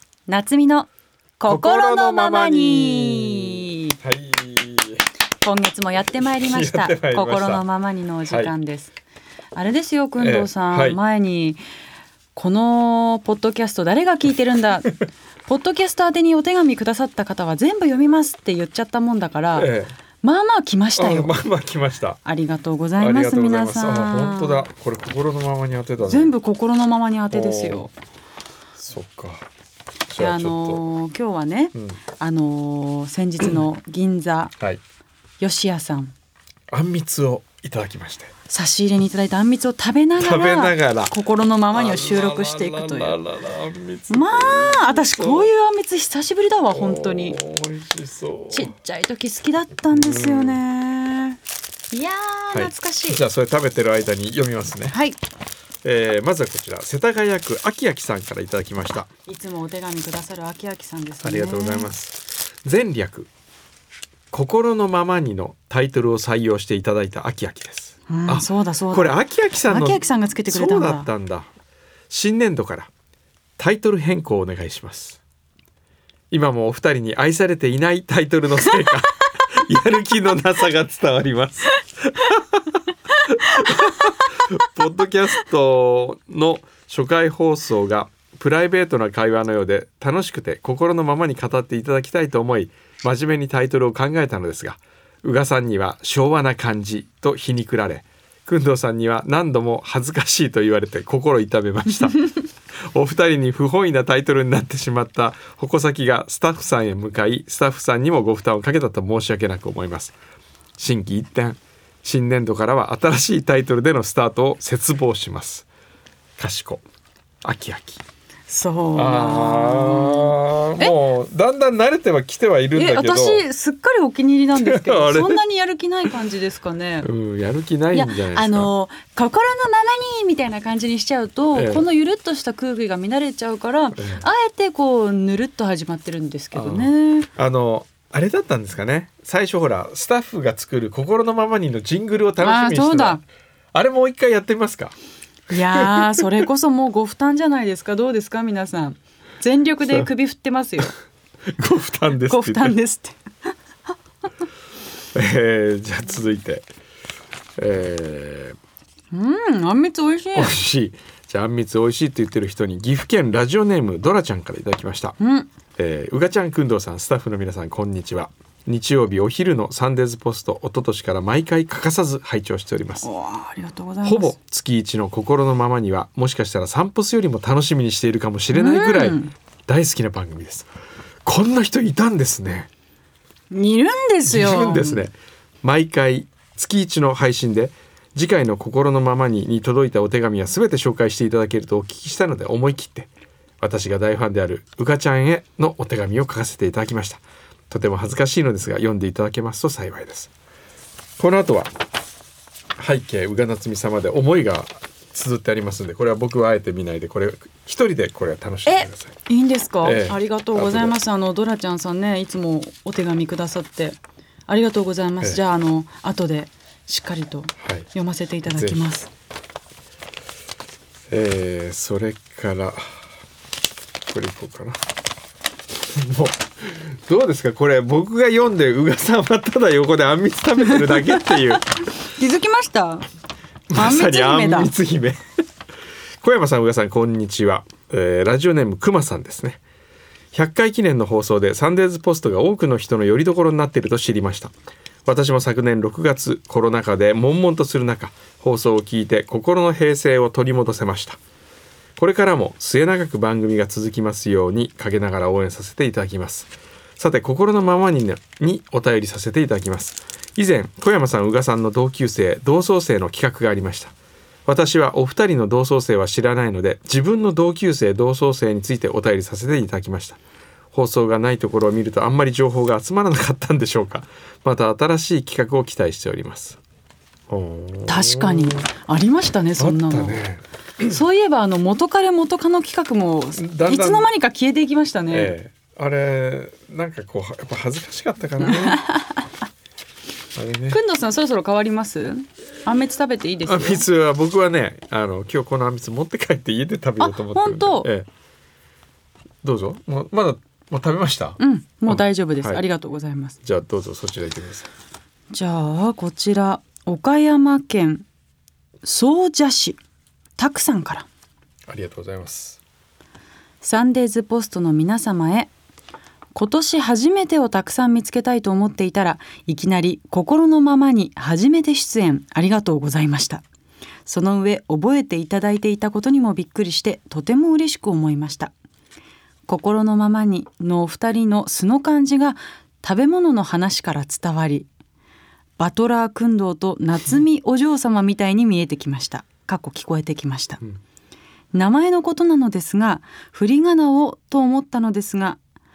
夏美の心のままにう。はい。今月もやってまいりまし やたってまいりました心のままにのお時間です、あれですよくんどうさん、ええはい前にこのポッドキャスト誰が聞いてるん だポッドキャスト宛てにお手紙くださった方は全部読みますって言っちゃったもんだから、ええまあまあ来ましたあよまあまあ来ました。ありがとうござあいりまがすとうござい皆ます。さあ、ん本当だ。これ心のままに当てたね。全部心のままに当てでおすよそっか。じでゃああちょっのー今日はねと。うん。あのー先日の銀座はい。吉谷さんあんみつをいただきまして。差し入れにいただいたあんみつを食べながら食べながら心のままにを収録していくといあらうらららあんみつ。。まあ私こういううあんみつ久しぶりだわ本当におー。美味しそう。ちっちゃい時好きだったんですよねいやー懐かしいじゃあそれ食べてる間に読みますね。はい、えー、まずはこちら世田谷区秋きさんからいただきました。いつもお手紙くださる秋きさんですねありがとうございますす。前略心のままにのタイトルを採用していただいた秋きです。うんあそうだそうだこれ秋きさんの秋きさんがつけてくれたんだそうだったんだ。新年度からタイトル変更をお願いします。今もお二人に愛されていないタイトルのせい かやる気のなさが伝わります。ポッドキャストの初回放送がプライベートな会話のようで楽しくて心のままに語っていただきたいと思い真面目にタイトルを考えたのですが宇賀さんには昭和な感じと皮肉られ工藤さんには何度も恥ずかしいと言われて心痛めました。お二人に不本意なタイトルになってしまった矛先がスタッフさんへ向かいスタッフさんにもご負担をかけたと申し訳なく思います心機一転新年度からは新しいタイトルでのスタートを切望しますかしこあきあきそうあーもうだんだん慣れてはきてはいるんだえけど私すっかりお気に入りなんです けあどれそんなにやる気ない感じですかねうん、やる気ないんいじゃないですやかあの心のままにみたいな感じにしちゃうと、ええこのゆるっとした空気が乱れちゃうから、えあえてこうぬるっと始まってるんですけどね。あのあれだったんですかね最初ほらスタッフが作る心のままにのジングルを楽しみにしてあーたそうだあれもう一回やってみます かいやーそれこそもうご負担じゃないですかどうですか皆さん全力で首振って ますよご負担ですごって負言っ担て。ですって。えー、じゃあ続いて、えー、うんあんみつ美味しい。美味しい。じゃああんみつ美味しいって言ってる人に岐阜県ラジオネームドラちゃんからいただきました。うんえーうがちゃんくんどうさんスタッフの皆さんこんにちは。日曜日お昼のサンデーズポスト一昨年から毎回欠かさず拝聴しております。おーありがとうございます。ほぼ月一の心のままにはもしかしたら散歩スよりも楽しみにしているかもしれないくらいうん大好きな番組です。こんな人いたんですね。煮るんですよ。自分ですね毎回月一の配信で次回の心のままにに届いたお手紙は全て紹介していただけるとお聞きしたので思い切って私が大ファンであるうかちゃんへのお手紙を書かせていただきましたとても恥ずかしいのですが読んでいただけますと幸いですこの後は背景うがなつみ様で思いが綴ってありますのでこれは僕はあえて見ないでこれ一人でこれは楽しんでえくださいいいんですか、ええありがとうございますあのドラちゃんさんねいつもお手紙くださってありがとうございまえす、えじゃああの後でしっかりとはい読ませていただきますえー、それからこれいこうかなもうどうですかこれ僕が読んで宇賀さんはただ横であんみつ食べてるだけっていう気づきましたまさにあ あんみつ姫だんみつ姫小山さん宇賀さんこんにちは、えーラジオネームくまさんですね100回記念の放送でサンデーズポストが多くの人の拠り所になっていると知りました私も昨年6月コロナ禍で悶々とする中放送を聞いて心の平静を取り戻せましたこれからも末永く番組が続きますように陰ながら応援させていただきますさて心のままに,、にお便りさせていただきます以前小山さん宇賀さんの同級生同窓生の企画がありました私はお二人の同窓生は知らないので自分の同級生同窓生についてお便りさせていただきました放送がないところを見るとあんまり情報が集まらなかったんでしょうかまた新しい企画を期待しておりますおー確かにありましたねそんなあの、ったねそういえばあの元彼元カノ企画もだんいつの間にか消えていきましたね、ええ、あれなんかこうはやっぱ恥ずかしかった かなあれねくんどさんそろそろ変わりますあんみつ食べていいですあよんみつは僕はねあの今日このあんみつ持って帰って家で食べようと思ってるんであ本当えどうぞもうまだもう食べました、うん、もう大丈夫です、はいありがとうございます。じゃあどうぞそちら行ってくださいじゃあこちら岡山県総社市たくさんからありがとうございますサンデーズポストの皆様へ今年初めてをたくさん見つけたいと思っていたらいきなり心のままに初めて出演ありがとうございましたその上覚えていただいていたことにもびっくりしてとても嬉しく思いました心のままにのお二人の素の感じが食べ物の話から伝わりバトラー君堂と夏美お嬢様みたいに見えてきましたかっこ聞こえてきました、ん名前のことなのですが振り仮名をと思ったのですが